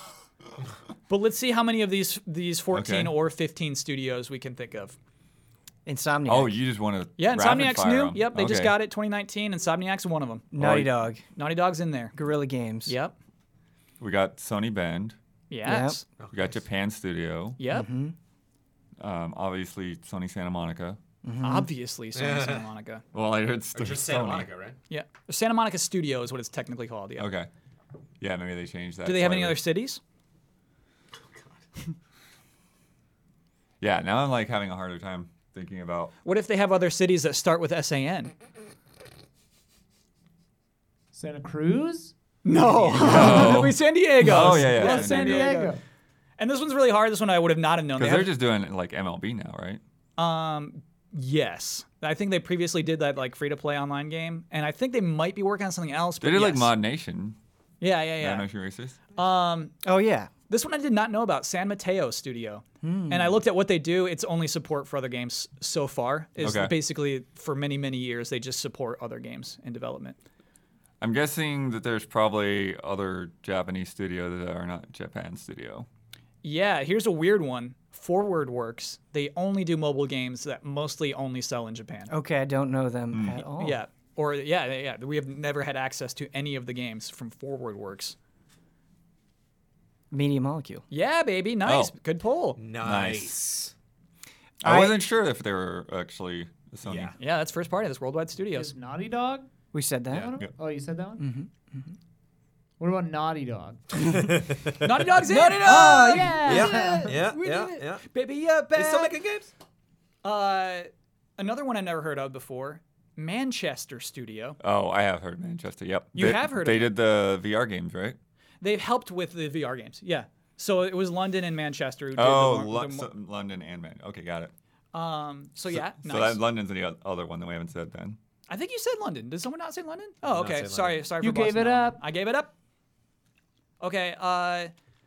but let's see how many of these these 14 Okay. or 15 studios we can think of. Insomniac. Oh, you just want to. Yeah, Insomniac's new. Yep, they just got it 2019. Insomniac's one of them. Naughty Oh, Dog, Naughty Dog's in there. Guerrilla Games. Yep. we got Sony Bend. Yes. we got Japan Studio. Yep. Um, obviously Sony Santa Monica. Obviously, Sony Santa Monica. Well, I heard it's Or still just Santa Sony. Monica, right? Yeah, Santa Monica Studio is what it's technically called. Yeah. Okay. Yeah, maybe they changed that. Do they have any slightly. other cities? Yeah, now I'm like having a harder time thinking about. What if they have other cities that start with S A N? Santa Cruz? No. It'd be San Diego. Oh, yeah, yeah, Love San San Diego. Diego. And this one's really hard. This one I would have not have known. They Because they're have- just doing like MLB now, right? yes. I think they previously did that like free to play online game, and I think they might be working on something else. They but did like yes. Mod Nation. Yeah, yeah, yeah. Yeah. Nation Racers. Oh yeah. This one I did not know about San Mateo Studio, and I looked at what they do. It's only support for other games so far. Is Okay. basically for many many years they just support other games in development. I'm guessing that there's probably other Japanese studio that are not Japan studio. Yeah, here's a weird one. Forward Works. They only do mobile games that mostly only sell in Japan. Okay, I don't know them at Oh. all. Yeah, or yeah, yeah. yeah. We have never had access to any of the games from Forward Works. Media molecule. Yeah, baby, nice, Oh. good pull. Nice. Nice. I, I- wasn't sure if they were actually Sony. Yeah. Yeah, that's first party. That's Worldwide Studios. Is Naughty Dog? We said that. one of Yeah. them? Oh, you said that one? Mm-hmm. What about Naughty Dog? Naughty Dog's in. Ah! Naughty Dog. yeah. Yeah, yeah, We yeah, did it. yeah. Baby, yeah, They still back. making games? Uh, another one I never heard of before. Manchester Studio. Oh, I have heard Manchester. Yep. You They- have heard of They it. did the VR games, right? They've helped with the VR games. Yeah. So it was London and Manchester who did Oh, the, mo- Lo- the mo- so- London and Man. Okay, got it. um. So, yeah, nice. So that London's the o- other one that we haven't said then. I think you said London. Did someone not say London? Oh, not okay. say Sorry, London. sorry. You for busting gave it that one. up. I gave it up. Okay. Uh,